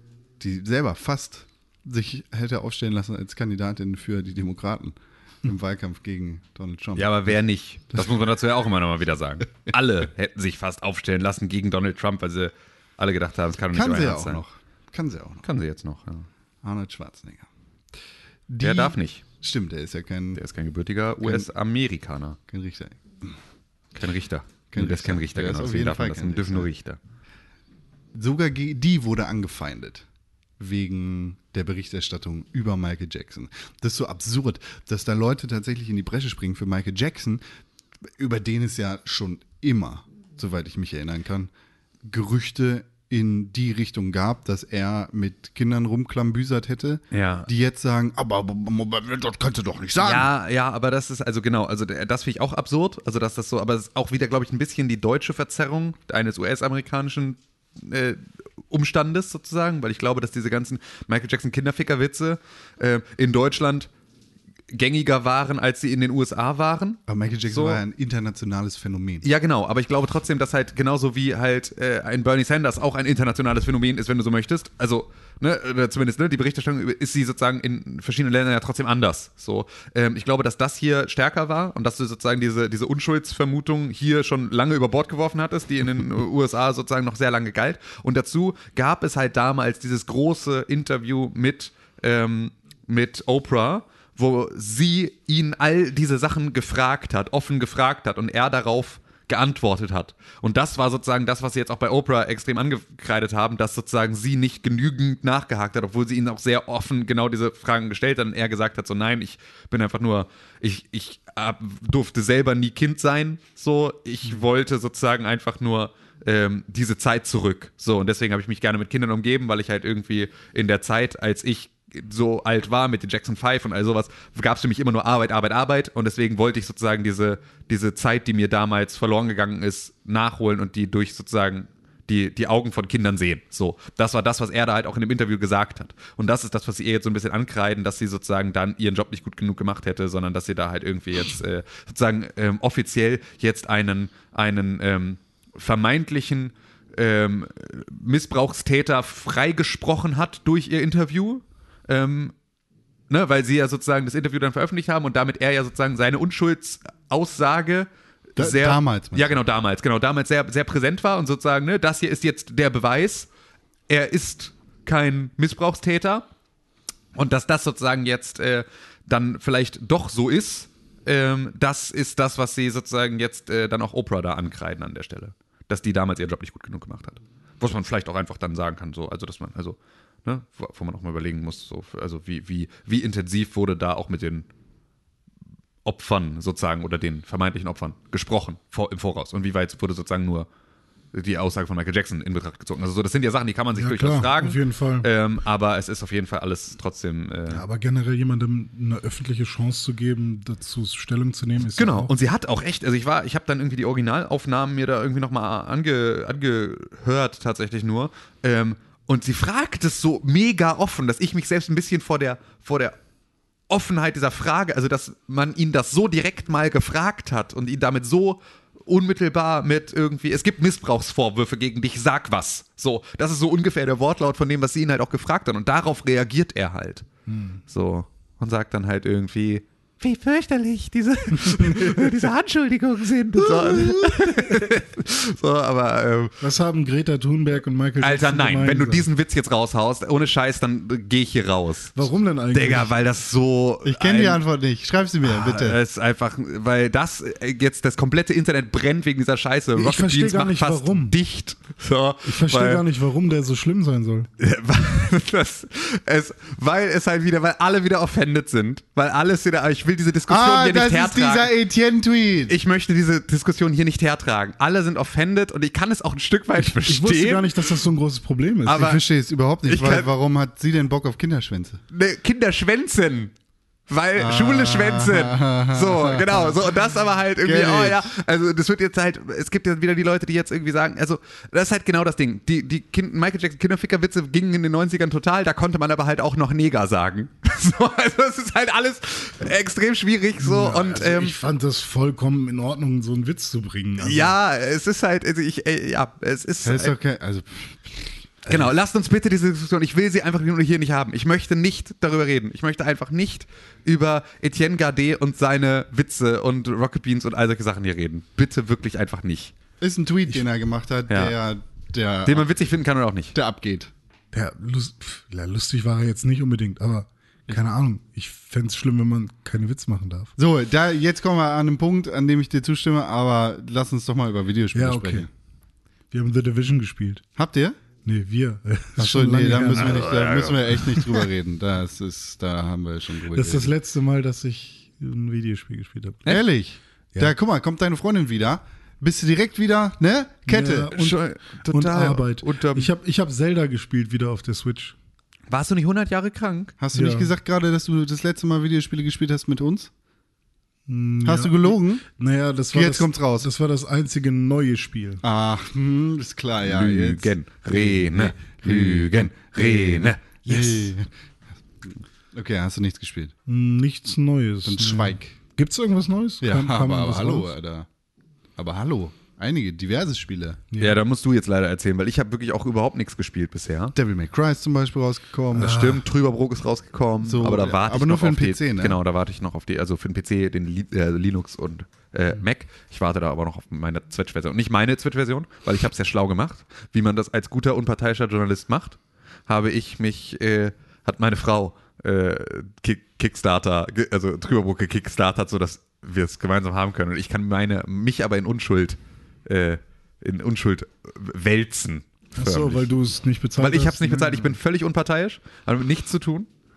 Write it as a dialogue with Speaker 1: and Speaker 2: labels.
Speaker 1: die selber fast sich hätte aufstellen lassen als Kandidatin für die Demokraten im Wahlkampf gegen Donald Trump.
Speaker 2: Hm. Ja, aber wer nicht? Das muss man dazu ja auch immer nochmal wieder sagen. Alle hätten sich fast aufstellen lassen gegen Donald Trump, weil sie alle gedacht haben, es kann doch nicht
Speaker 1: kann
Speaker 2: euer
Speaker 1: sie ja
Speaker 2: Ernst
Speaker 1: auch
Speaker 2: sein.
Speaker 1: noch. Kann sie auch noch.
Speaker 2: Kann sie jetzt noch, ja.
Speaker 1: Arnold Schwarzenegger.
Speaker 2: Der
Speaker 1: Die-
Speaker 2: darf nicht.
Speaker 1: Stimmt, der ist ja kein,
Speaker 2: Der ist kein gebürtiger US-Amerikaner.
Speaker 1: kein Richter.
Speaker 2: Kein Richter.
Speaker 1: Kein
Speaker 2: der ist kein
Speaker 1: Richter.
Speaker 2: Richter,
Speaker 1: Der ist
Speaker 2: genau.
Speaker 1: auf
Speaker 2: Deswegen
Speaker 1: jeden
Speaker 2: darf man
Speaker 1: Fall
Speaker 2: das
Speaker 1: kein
Speaker 2: dürfen nur Richter.
Speaker 1: Sogar ge- die wurde angefeindet wegen der Berichterstattung über Michael Jackson. Das ist so absurd, dass da Leute tatsächlich in die Bresche springen für Michael Jackson, über den es ja schon immer, soweit ich mich erinnern kann, Gerüchte in die Richtung gab, dass er mit Kindern rumklambüsert hätte,
Speaker 2: Ja.
Speaker 1: die jetzt sagen, aber, aber, aber das kannst du doch nicht sagen.
Speaker 2: Ja, ja, aber das ist, also genau, also der- das finde ich auch absurd. Also, dass das so, aber es ist auch wieder, glaube ich, ein bisschen die deutsche Verzerrung eines US-amerikanischen äh, Umstandes sozusagen, weil ich glaube, dass diese ganzen Michael Jackson Kinderficker-Witze äh, in Deutschland gängiger waren, als sie in den USA waren.
Speaker 1: Aber Michael Jackson
Speaker 2: So.
Speaker 1: war ja ein internationales Phänomen.
Speaker 2: Ja, genau, aber ich glaube trotzdem, dass halt genauso wie halt äh, ein Bernie Sanders auch ein internationales Phänomen ist, wenn du so möchtest. Also, ne, oder zumindest, ne, die Berichterstattung über- ist sie sozusagen in verschiedenen Ländern ja trotzdem anders. So, ähm, ich glaube, dass das hier stärker war und dass du sozusagen diese, diese Unschuldsvermutung hier schon lange über Bord geworfen hattest, die in den USA sozusagen noch sehr lange galt. Und dazu gab es halt damals dieses große Interview mit, ähm, mit Oprah wo sie ihn all diese Sachen gefragt hat, offen gefragt hat und er darauf geantwortet hat. Und das war sozusagen das, was sie jetzt auch bei Oprah extrem angekreidet haben, dass sozusagen sie nicht genügend nachgehakt hat, obwohl sie ihn auch sehr offen genau diese Fragen gestellt hat und er gesagt hat, so nein, ich bin einfach nur, ich, ich hab, durfte selber nie Kind sein, so, ich wollte sozusagen einfach nur ähm, diese Zeit zurück. So, und deswegen habe ich mich gerne mit Kindern umgeben, weil ich halt irgendwie in der Zeit, als ich so alt war mit den Jackson 5 und all sowas, gab es für mich immer nur Arbeit, Arbeit, Arbeit. Und deswegen wollte ich sozusagen diese, diese Zeit, die mir damals verloren gegangen ist, nachholen und die durch sozusagen die, die Augen von Kindern sehen. So, das war das, was er da halt auch in dem Interview gesagt hat. Und das ist das, was sie ihr jetzt so ein bisschen ankreiden, dass sie sozusagen dann ihren Job nicht gut genug gemacht hätte, sondern dass sie da halt irgendwie jetzt äh, sozusagen ähm, offiziell jetzt einen, einen ähm, vermeintlichen ähm, Missbrauchstäter freigesprochen hat durch ihr Interview ähm, ne, weil sie ja sozusagen das Interview dann veröffentlicht haben und damit er ja sozusagen seine Unschuldsaussage
Speaker 1: Da-
Speaker 2: sehr
Speaker 1: damals, meinst
Speaker 2: ja genau damals genau damals sehr sehr präsent war und sozusagen ne, das hier ist jetzt der Beweis er ist kein Missbrauchstäter und dass das sozusagen jetzt äh, dann vielleicht doch so ist ähm, das ist das was sie sozusagen jetzt äh, dann auch Oprah da ankreiden an der Stelle dass die damals ihren Job nicht gut genug gemacht hat was man vielleicht auch einfach dann sagen kann so also dass man also ne, wo, wo man auch mal überlegen muss so also wie wie wie intensiv wurde da auch mit den Opfern sozusagen oder den vermeintlichen Opfern gesprochen vor, im Voraus und wie weit wurde sozusagen nur die Aussage von Michael Jackson in Betracht gezogen. Also so, das sind ja Sachen, die kann man sich
Speaker 3: Ja,
Speaker 2: durchaus
Speaker 3: klar,
Speaker 2: fragen.
Speaker 3: auf jeden Fall.
Speaker 2: Ähm, aber es ist auf jeden Fall alles trotzdem. Äh,
Speaker 3: Ja, aber generell jemandem eine öffentliche Chance zu geben, dazu Stellung zu nehmen, ist
Speaker 2: Genau,
Speaker 3: ja auch
Speaker 2: und sie hat auch echt, also ich war, ich habe dann irgendwie die Originalaufnahmen mir da irgendwie nochmal ange, angehört, tatsächlich nur. Ähm, und sie fragt es so mega offen, dass ich mich selbst ein bisschen vor der, vor der Offenheit dieser Frage, also dass man ihn das so direkt mal gefragt hat und ihn damit so unmittelbar mit irgendwie, es gibt Missbrauchsvorwürfe gegen dich, sag was. So, das ist so ungefähr der Wortlaut von dem, was sie ihn halt auch gefragt hat. Und darauf reagiert er halt. So. Und sagt dann halt irgendwie, wie fürchterlich diese, diese Anschuldigungen sind. So, so aber ähm,
Speaker 3: Was haben Greta Thunberg und Michael
Speaker 2: Alter,
Speaker 3: Jackson
Speaker 2: nein, wenn du
Speaker 3: gemeinsam?
Speaker 2: diesen Witz jetzt raushaust, ohne Scheiß, dann äh, gehe ich hier raus.
Speaker 3: Warum denn eigentlich?
Speaker 2: Digga, weil das so.
Speaker 1: Ich kenne die
Speaker 2: ein- Ah, äh,
Speaker 1: Antwort nicht. Schreib sie mir, bitte.
Speaker 2: das ist einfach, weil das äh, jetzt das komplette Internet brennt wegen dieser Scheiße.
Speaker 3: Ich
Speaker 2: Rocket
Speaker 3: verstehe
Speaker 2: Beans
Speaker 3: gar
Speaker 2: macht
Speaker 3: nicht,
Speaker 2: fast
Speaker 3: warum.
Speaker 2: dicht. So,
Speaker 3: ich verstehe gar nicht, warum der so schlimm sein soll.
Speaker 2: das, es, weil es halt wieder, weil alle wieder offended sind, weil alles wieder, ich will diese Diskussion
Speaker 3: Ah,
Speaker 1: Ah,
Speaker 2: hier nicht hertragen.
Speaker 1: Etienne-Tweet.
Speaker 2: ich möchte diese Diskussion hier nicht hertragen. Alle sind offended und ich kann es auch ein Stück weit verstehen.
Speaker 3: Ich wusste gar nicht, dass das so ein großes Problem ist.
Speaker 2: Aber-
Speaker 1: ich verstehe es überhaupt nicht,
Speaker 2: Ich
Speaker 1: weil
Speaker 2: kann-
Speaker 1: warum hat sie denn Bock auf Kinderschwänze?
Speaker 2: ne, Kinder schwänzen. Weil Schule schwänzen. So, genau. So, und das aber halt irgendwie,
Speaker 1: Kenn
Speaker 2: oh
Speaker 1: ich.
Speaker 2: ja, also das wird jetzt halt, es gibt ja wieder die Leute, die jetzt irgendwie sagen, also das ist halt genau das Ding. Die, die kind, Michael Jackson Kinderfickerwitze gingen in den 90ern total, da konnte man aber halt auch noch Neger sagen. So, also es ist halt alles extrem schwierig so und
Speaker 3: also
Speaker 2: ähm,
Speaker 3: ich fand das vollkommen in Ordnung, so einen Witz zu bringen. Also,
Speaker 2: ja, es ist halt, also ich, äh, ja, es ist.
Speaker 1: Das ist doch kein, also,
Speaker 2: Genau, lasst uns bitte diese Diskussion. Ich will sie einfach nur hier nicht haben. Ich möchte nicht darüber reden. Ich möchte einfach nicht über Etienne Gardet und seine Witze und Rocket Beans und all solche Sachen hier reden. Bitte wirklich einfach nicht.
Speaker 1: ist ein Tweet, den er gemacht hat,
Speaker 2: Ja.
Speaker 1: der, der,
Speaker 2: Den man witzig finden kann oder auch nicht.
Speaker 1: der abgeht.
Speaker 3: Ja, lust, pf, ja, lustig war er jetzt nicht unbedingt, aber keine Ahnung. Ich fände es schlimm, wenn man keine Witz machen darf.
Speaker 1: So, da, jetzt kommen wir an den Punkt, an dem ich dir zustimme, aber lass uns doch mal über Videospiele
Speaker 3: Ja, okay.
Speaker 1: sprechen.
Speaker 3: Wir haben The Division gespielt.
Speaker 1: Habt ihr?
Speaker 3: Nee, wir. Ach
Speaker 1: Achso, nee, da müssen, wir nicht, da müssen wir echt nicht drüber reden. Das ist, da haben wir schon drüber
Speaker 3: Das ist das
Speaker 1: geredet.
Speaker 3: letzte Mal, dass ich ein Videospiel gespielt habe.
Speaker 1: Ehrlich. Da, guck mal, kommt deine Freundin wieder. Bist du direkt wieder, ne? Kette.
Speaker 3: Ja, und,
Speaker 2: Schon-
Speaker 3: und
Speaker 2: total
Speaker 3: Arbeit.
Speaker 2: unterm-
Speaker 3: ich habe ich hab Zelda gespielt wieder auf der Switch.
Speaker 2: Warst du nicht 100 Jahre krank?
Speaker 1: Hast du
Speaker 3: Ja.
Speaker 1: nicht gesagt gerade, dass du das letzte Mal Videospiele gespielt hast mit uns? Hast du gelogen?
Speaker 3: Naja, das war
Speaker 1: Jetzt
Speaker 3: das,
Speaker 1: kommt's raus.
Speaker 3: Das war das einzige neue Spiel.
Speaker 1: Ah, hm, ist klar, ja. jetzt.
Speaker 2: Lügen, Rene, Lügen, Rene.
Speaker 1: Yes. Okay, hast du nichts gespielt.
Speaker 3: Hm, Nichts Neues.
Speaker 1: Dann
Speaker 3: nee.
Speaker 1: schweig.
Speaker 3: Gibt's irgendwas Neues?
Speaker 1: Ja,
Speaker 3: Kam- kam
Speaker 1: aber, aber
Speaker 3: was
Speaker 1: hallo,
Speaker 2: äh,
Speaker 3: raus?
Speaker 1: Alter. Aber hallo. Einige, diverse Spiele.
Speaker 2: Ja. da musst du jetzt leider erzählen, weil ich habe wirklich auch überhaupt nichts gespielt bisher.
Speaker 1: Devil May Cry ist zum Beispiel rausgekommen.
Speaker 2: Das stimmt, Trüberbrook ist rausgekommen,
Speaker 1: Ah. So,
Speaker 2: aber da
Speaker 1: ja.
Speaker 2: warte ich
Speaker 1: Aber nur
Speaker 2: noch
Speaker 1: für
Speaker 2: auf
Speaker 1: den PC,
Speaker 2: die,
Speaker 1: ne?
Speaker 2: Genau, da warte ich noch auf die, also für den PC, den Li äh, Linux und äh,
Speaker 1: Mhm.
Speaker 2: Mac. Ich warte da aber noch auf meine Switch-Version. Nicht meine Switch-Version, weil ich habe es ja schlau gemacht. Wie man das als guter, unparteiischer Journalist macht, habe ich mich, äh, hat meine Frau äh, Kick Kickstarter, ge- also Trüberbrook gekickstartert, sodass wir es gemeinsam haben können. Und ich kann meine, mich aber in Unschuld, äh, in Unschuld wälzen.
Speaker 3: Ach so,
Speaker 2: förmlich.
Speaker 3: weil du es nicht bezahlt
Speaker 2: Weil ich habe es
Speaker 3: hast.
Speaker 2: nicht bezahlt. Ich bin völlig unparteiisch, hat mit nichts zu tun.